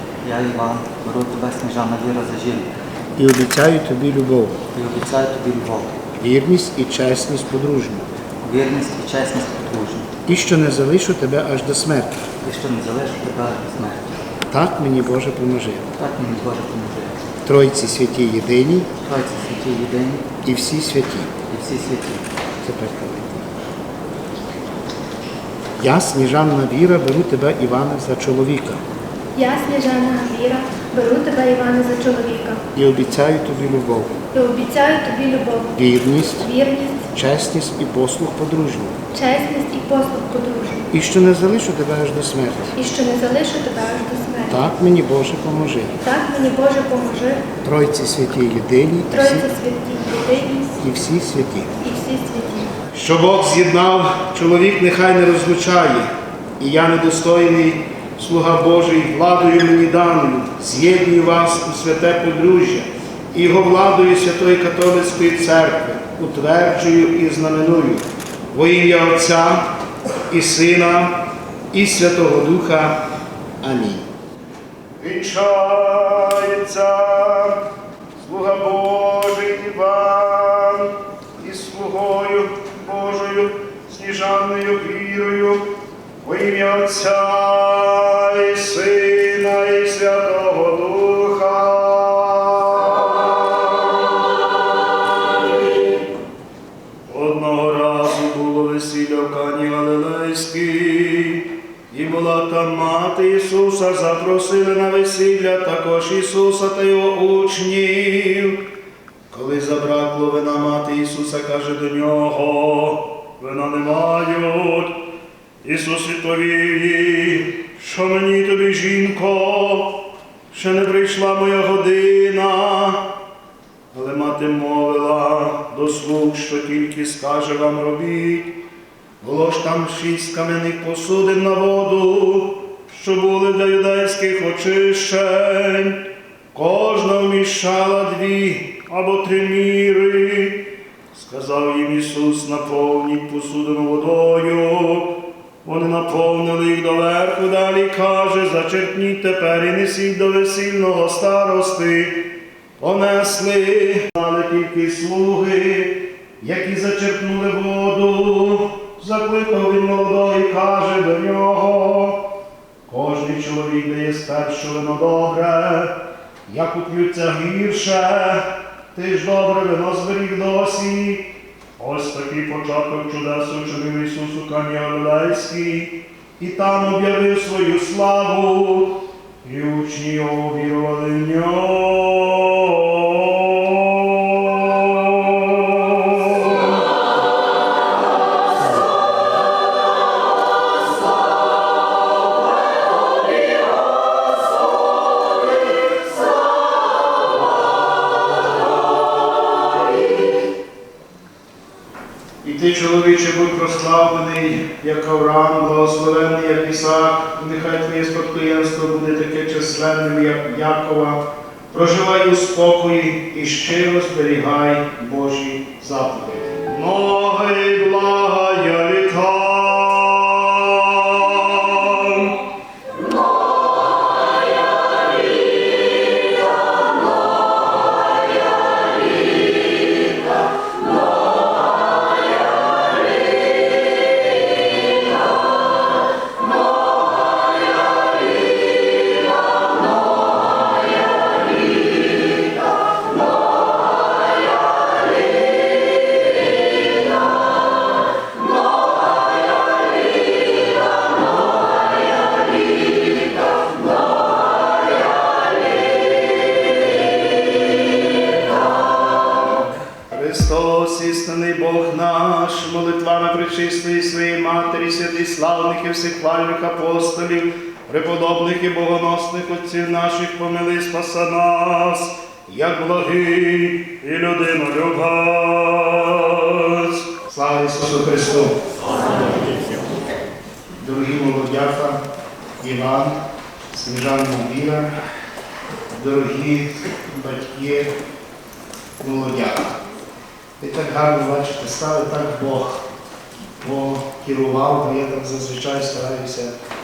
Я, Іван, беру тебе, Сніжана Віра, за жінку і обіцяю тобі любов, і обіцяю тобі любов, вірність і чесність подружню, вірність і чесність подружню, і що не залишу тебе аж до смерті. і що не залишу тебе аж до смерті. Так мені Боже поможи. Так мені Боже поможи. Тройці святі єдині Тройці святі єдині і всі святі. і всі святі. Тепер давайте. Я, Сніжанна Віра, беру тебе, Івана, за чоловіка Я, Сніжана Віра, беру тебе, Іване, за чоловіка і обіцяю тобі любов, і обіцяю тобі любов, вірність, вірність, чесність і послуг подружню, чесність і послуг подружню, і що не залишу тебе аж до смерті. і що не залишу тебе аж до смерті. Так мені Боже поможи. Так мені Боже поможи, Тройці святі єдині Тройці всі, святі єдині і всі святі. і всі святі. Що Бог з'єднав, чоловік нехай не розлучає, і я недостойний, слуга Божий, владою мені даною, з'єдную вас у святе подружжя, і його владою Святої Католицької церкви утверджую і знаменую во ім'я Отця і Сина, і Святого Духа. Амінь. Вінчається слуга Божий Іван із слугою Божою, сніжанною вірою, во ім'я Отця і Сина, і Святого Духа. Одного разу було весілля в Кані Галилейській, і була там мати Ісуса, запросили на весілля також Ісуса та його учнів. Коли забракло вина мати Ісуса, каже до нього, вина не мають. Ісус відповів їй, що мені тобі, жінко, ще не прийшла моя година. Але мати мовила до слуг, що тільки скаже вам робіть. Було ж там шість кам'яних посудин на воду, що були для юдейських очищень. Кожна вміщала дві або три міри. Сказав їм Ісус, наповніть посудину водою. Вони наповнили їх доверху, далі каже, зачерпніть тепер і несіть до весільного старости. Понесли, але тільки слуги, які зачерпнули воду, закликав він молодого і каже до нього. Кожний чоловік дає спершу вино добре, як уп'ються гірше, ти ж добре вино зберіг досі. Ось такий початок чудес учинив Ісус у Кані і там об'явив свою славу, і учні його вірували в нього. Ти, чоловіче, будь прославлений, як Авраам, благословений, як Ісаак, нехай твоє спадкоємство буде таке численним, як Якова. Проживай у спокої і щиро зберігай Божі заповіді. Ноги блага я літам. Бог наш, молитвами причистої своєї Матері, святих славних і всехвальних апостолів, преподобних і богоносних отців наших, помили, спаса нас, як благий і людинолюбець. Слава Ісусу Христу! Дорогі молодята, Іван, Сніжанна Віра, дорогі батьки, молодята. Ви так гарно бачите, стали так Бог покерував, бо я так зазвичай стараюся,